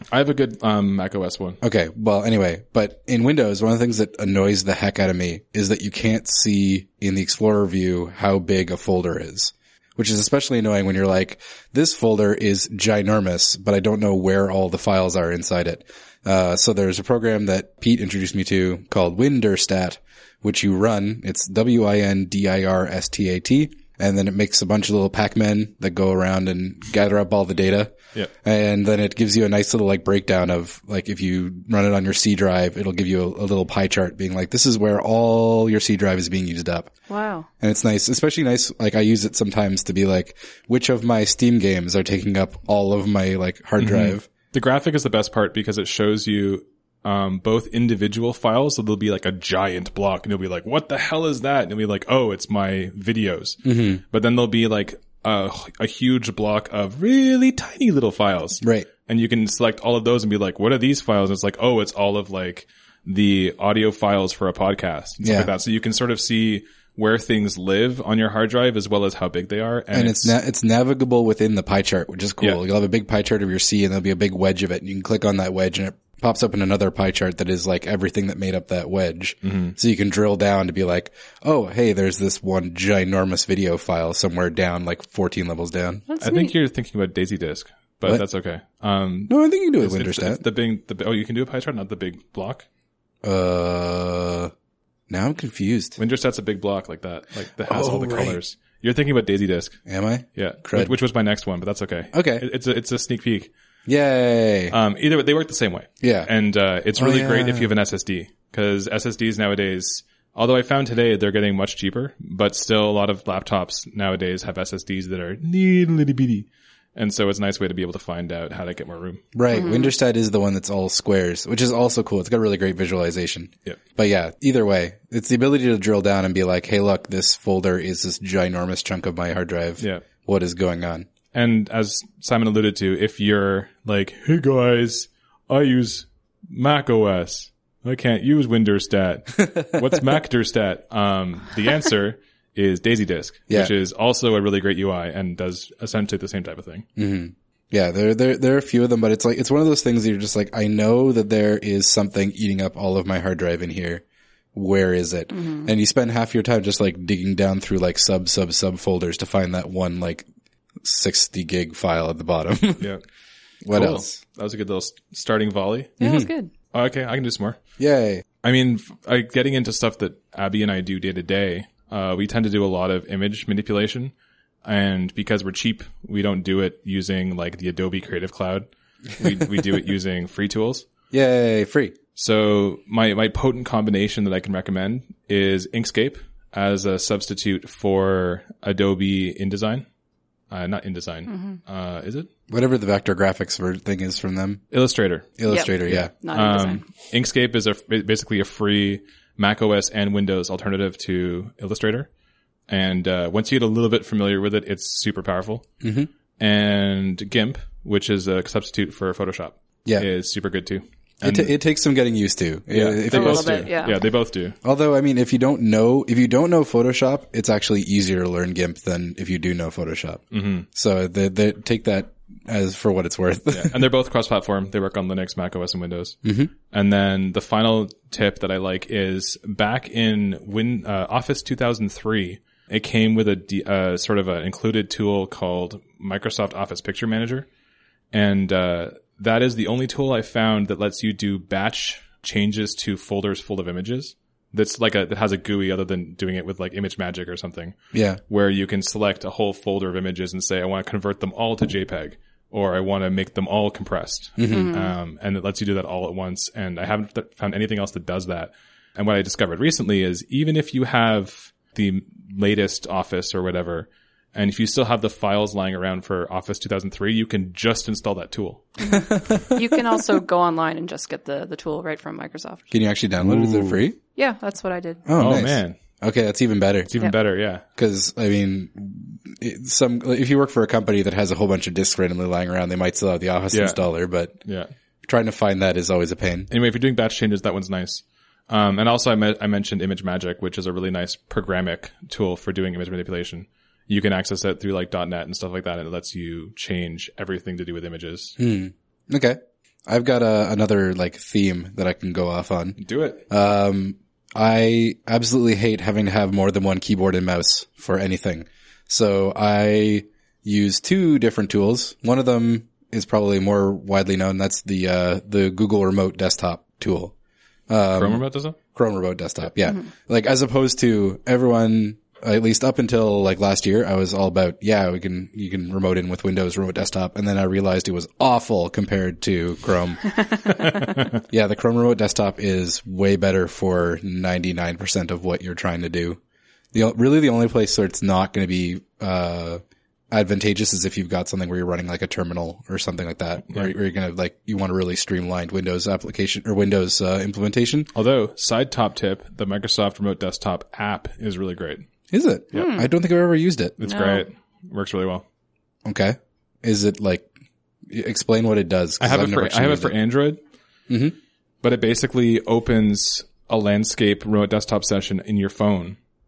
I have a good um, Mac OS one. Okay, well, anyway, but in Windows, one of the things that annoys the heck out of me is that you can't see in the Explorer view how big a folder is, which is especially annoying when you're like, this folder is ginormous, but I don't know where all the files are inside it. Uh, so there's a program that Pete introduced me to called Winderstat, which you run. It's W-I-N-D-I-R-S-T-A-T. And then it makes a bunch of little Pac-Men that go around and gather up all the data. Yeah. And then it gives you a nice little like breakdown of like if you run it on your C drive, it'll give you a, a little pie chart being like, this is where all your C drive is being used up. Wow. And it's nice, especially nice. Like I use it sometimes to be like, which of my Steam games are taking up all of my like hard drive? The graphic is the best part because it shows you um, both individual files. So there'll be like a giant block and you'll be like, what the hell is that? And you'll be like, oh, it's my videos. Mm-hmm. But then there'll be like a, a huge block of really tiny little files. Right. And you can select all of those and be like, what are these files? And it's like, oh, it's all of like the audio files for a podcast and stuff Yeah. like that. So you can sort of see where things live on your hard drive as well as how big they are. And it's na- it's navigable within the pie chart, which is cool. Yeah. You'll have a big pie chart of your C, and there'll be a big wedge of it, and you can click on that wedge, and it pops up in another pie chart that is like everything that made up that wedge. So you can drill down to be like, oh, hey, there's this one ginormous video file somewhere down, like 14 levels down. That's I neat. think you're thinking about Daisy Disk, but What? that's okay. Um, No, I think you can do it with It's- it's Winderstat. the big, the, oh, you can do a pie chart, not the big block. Uh, now I'm confused. Winderstat's a big block like that, like that has Oh, all the right. colors. You're thinking about Daisy Disk, Am I? yeah, Crud. which, which was my next one, but that's okay. Okay. It- it's a, it's a sneak peek. Yay. Um, either way, they work the same way. Yeah. and uh, it's really Oh, yeah. great if you have an SSD because SSDs nowadays. Although I found today they're getting much cheaper, but still a lot of laptops nowadays have SSDs that are little itty bitty, and so it's a nice way to be able to find out how to get more room. Right. Winterstead is the one that's all squares, which is also cool. It's got really great visualization. Yep. But yeah, either way, it's the ability to drill down and be like, hey, look, this folder is this ginormous chunk of my hard drive. Yeah. What is going on? And as Simon alluded to, if you're like, hey guys, I use Mac OS. I can't use Winderstat. What's Macderstat? Um, the answer is Daisy Disk, Yeah. which is also a really great UI and does essentially the same type of thing. Mm-hmm. Yeah, there, there, there are a few of them, but it's like, it's one of those things that you're just like, I know that there is something eating up all of my hard drive in here. where is it? And you spend half your time just like digging down through like sub sub sub folders to find that one like 60 gig file at the bottom. Yeah. what Cool. else? That was a good little s- starting volley. Yeah, that's good. Oh, okay, I can do some more. Yay. I mean, f- I, getting into stuff that Abby and I do day to day, uh, we tend to do a lot of image manipulation. And because we're cheap, we don't do it using like the Adobe Creative Cloud. We, we do it using free tools. Yay, free. So my, my potent combination that I can recommend is Inkscape as a substitute for Adobe InDesign. Uh, not InDesign. Uh, is it? Whatever the vector graphics ver- thing is from them. Illustrator. Illustrator, yeah. Not in design. Um, Inkscape is a basically a free Mac OS and Windows alternative to Illustrator, and uh, once you get a little bit familiar with it, it's super powerful. Mm-hmm. And GIMP, which is a substitute for Photoshop, Yeah. is super good too. It, ta it takes some getting used to. Yeah. If it A they little goes both do. bit, yeah. they both do. Although, I mean, if you don't know, if you don't know Photoshop, it's actually easier to learn GIMP than if you do know Photoshop. Mm-hmm. So they, they take that as for what it's worth. and they're both cross-platform. They work on Linux, Mac OS, and Windows. Mm-hmm. And then the final tip that I like is back in Win uh, Office 2003, it came with a d- uh, sort of an included tool called Microsoft Office Picture Manager, and uh, that is the only tool I found that lets you do batch changes to folders full of images. That's like a that has a GUI other than doing it with like Image Magic or something yeah. where you can select a whole folder of images and say, I want to convert them all to JPEG or I want to make them all compressed. Um, and it lets you do that all at once. And I haven't th- found anything else that does that. And what I discovered recently is even if you have the latest Office or whatever, and if you still have the files lying around for Office 2003, you can just install that tool. you can also go online and just get the, the tool right from Microsoft. Can you actually download it? Is it free? Yeah, that's what I did. Oh, Oh, nice. man. Okay, that's even better. It's even better. Yeah. Because I mean, it, some if you work for a company that has a whole bunch of disks randomly lying around, they might still have the Office Yeah. installer, but Yeah. trying to find that is always a pain. anyway, if you're doing batch changes, that one's nice. Um, and also I, me- I mentioned Image Magic, which is a really nice programmatic tool for doing image manipulation. You can access it through like .NET and stuff like that, and it lets you change everything to do with images. Hmm. Okay, I've got a, another like theme that I can go off on. Do it. Um, I absolutely hate having to have more than one keyboard and mouse for anything. So I use two different tools. One of them is probably more widely known. That's the uh, the Google Remote Desktop tool. Chrome remote does it? Chrome remote desktop. Yeah. Like as opposed to everyone, at least up until like last year, I was all about, yeah, we can, you can remote in with Windows remote desktop. And then I realized it was awful compared to Chrome. yeah. The Chrome remote desktop is way better for 99% of what you're trying to do. The, o- really the only place where it's not going to be, uh, advantageous is if you've got something where you're running like a terminal or something like that, or, or you're going to like, you want a really streamlined Windows application or Windows, uh, implementation. Although side top tip, the Microsoft Remote Desktop app is really great. Is it? I don't think I've ever used it. It's No. great. Works really well. Okay. Is it like y- explain what it does? 'cause I have I've it for never I have it used for Android, Mhm. but it basically opens a landscape remote desktop session in your phone.